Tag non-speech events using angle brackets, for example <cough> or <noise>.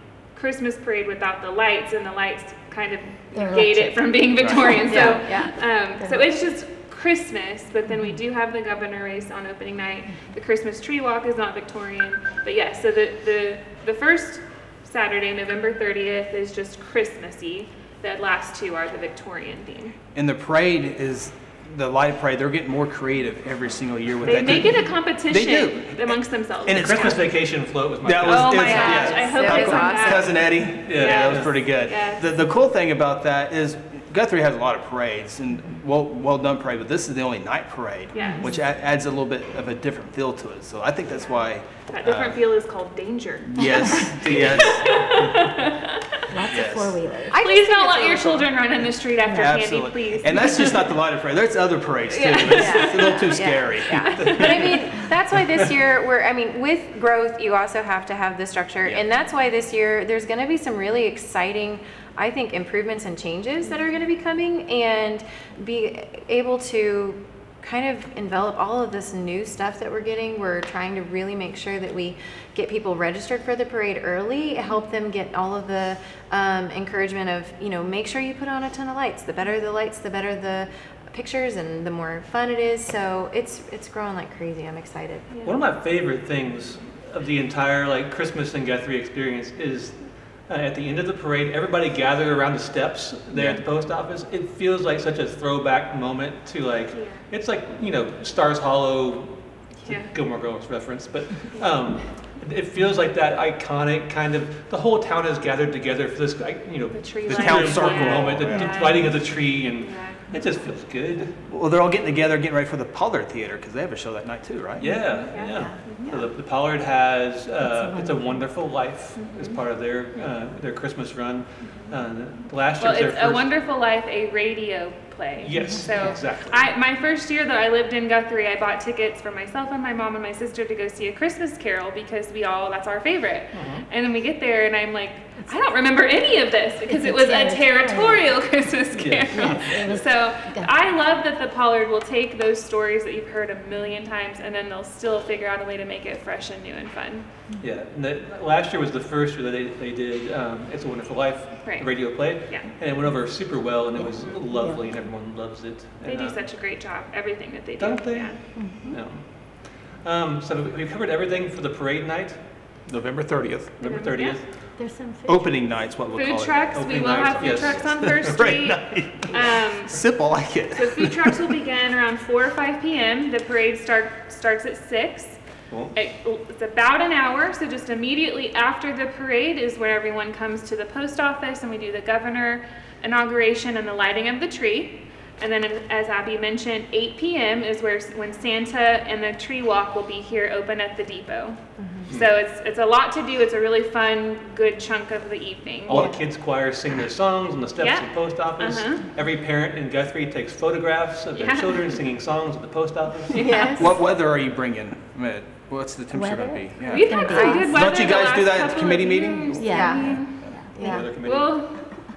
Christmas parade without the lights, and the lights kind of They're negate it from being Victorian. So, Yeah, Um, so it's just Christmas, but then we mm-hmm. do have the governor race on opening night. The Christmas tree walk is not Victorian, but yes. so the the the first Saturday, November thirtieth, is just Christmassy. The last two are the Victorian theme. And the parade is the light parade. They're getting more creative every single year with They that. They make it a competition they do. amongst themselves. And The it's Christmas vacation float was my That was, Oh it my gosh, yeah. I hope That it's was on awesome. that. Cousin Eddie. Yeah, that was pretty good. Yes. The, the cool thing about that is Guthrie has a lot of parades and well well done parade, but this is the only night parade, Yes. which a- adds a little bit of a different feel to it. So I think that's why. That different uh, feel is called danger. Yes, <laughs> yes, Lots Yes. of four wheelers. I Please don't let your children run in the street after candy, absolutely. please. And that's just not the light of parade. There's other parades too. Yeah. but It's, it's a little too scary. Yeah. <laughs> But I mean, that's why this year we're, I mean, with growth, you also have to have the structure. Yeah. And that's why this year there's going to be some really exciting, I think, improvements and changes that are going to be coming and be able to kind of envelop all of this new stuff that we're getting. We're trying to really make sure that we get people registered for the parade early, help them get all of the um, encouragement of, you know, make sure you put on a ton of lights. The better the lights, the better the pictures and the more fun it is. So it's it's growing like crazy. I'm excited. One of my favorite things of the entire like Christmas and Guthrie experience is uh, at the end of the parade, everybody gathered around the steps there at the post office. It feels like such a throwback moment to like, Yeah. it's like you know Stars Hollow, Yeah. Gilmore Girls reference, but um, it feels like that iconic kind of. The whole town has gathered together for this, you know, The tree this town circle moment, the, yeah. the lighting of the tree and. Yeah. It just feels good. Well, they're all getting together, getting ready for the Pollard Theater because they have a show that night too, right? Yeah, yeah. So the, the Pollard has uh, "It's a Wonderful Life" as Mm-hmm. part of their uh, their Christmas run. Uh, last year Well, was their it's first. A Wonderful Life, a radio play. Yes, So exactly. I, my first year that I lived in Guthrie, I bought tickets for myself and my mom and my sister to go see A Christmas Carol because we all, that's our favorite. Mm-hmm. And then we get there and I'm like, I don't remember any of this because It's it was a territorial. territorial <laughs> Christmas Carol. Yes, it So I love that the Pollard will take those stories that you've heard a million times and then they'll still figure out a way to make it fresh and new and fun. Yeah, and the, last year was the first year that they, they did um, "It's a Wonderful Life" Right. radio play, Yeah. and it went over super well, and it was lovely, and everyone loves it. They And, do uh, such a great job, everything that they do. Don't they? Yeah. Yeah. Um, so we covered everything for the parade night, November 30th. November Yeah. 30th. There's some food. Opening night's what we'll Food call trucks, we Opening will nights, have food yes. trucks on <laughs> First Parade Street. Um, it. Sip, I like it. so food trucks will begin around four or five PM. The parade start, starts at six. Cool. It- It's about an hour, so just immediately after the parade is where everyone comes to the post office and we do the governor inauguration and the lighting of the tree. And then, as Abby mentioned, eight PM is where, when Santa and the tree walk will be here open at the depot. So it's, it's a lot to do. It's a really fun, good chunk of the evening. All the kids' choirs sing their songs on the steps of the post office. Uh-huh. Every parent in Guthrie takes photographs of their Yeah. children singing songs at the post office. <laughs> Yes. What weather are you bringing? I mean, What's the temperature going to be? Yeah. We've had be some good weather. Don't you the guys do that at the committee of meeting? years. Yeah. Yeah. Weather committee.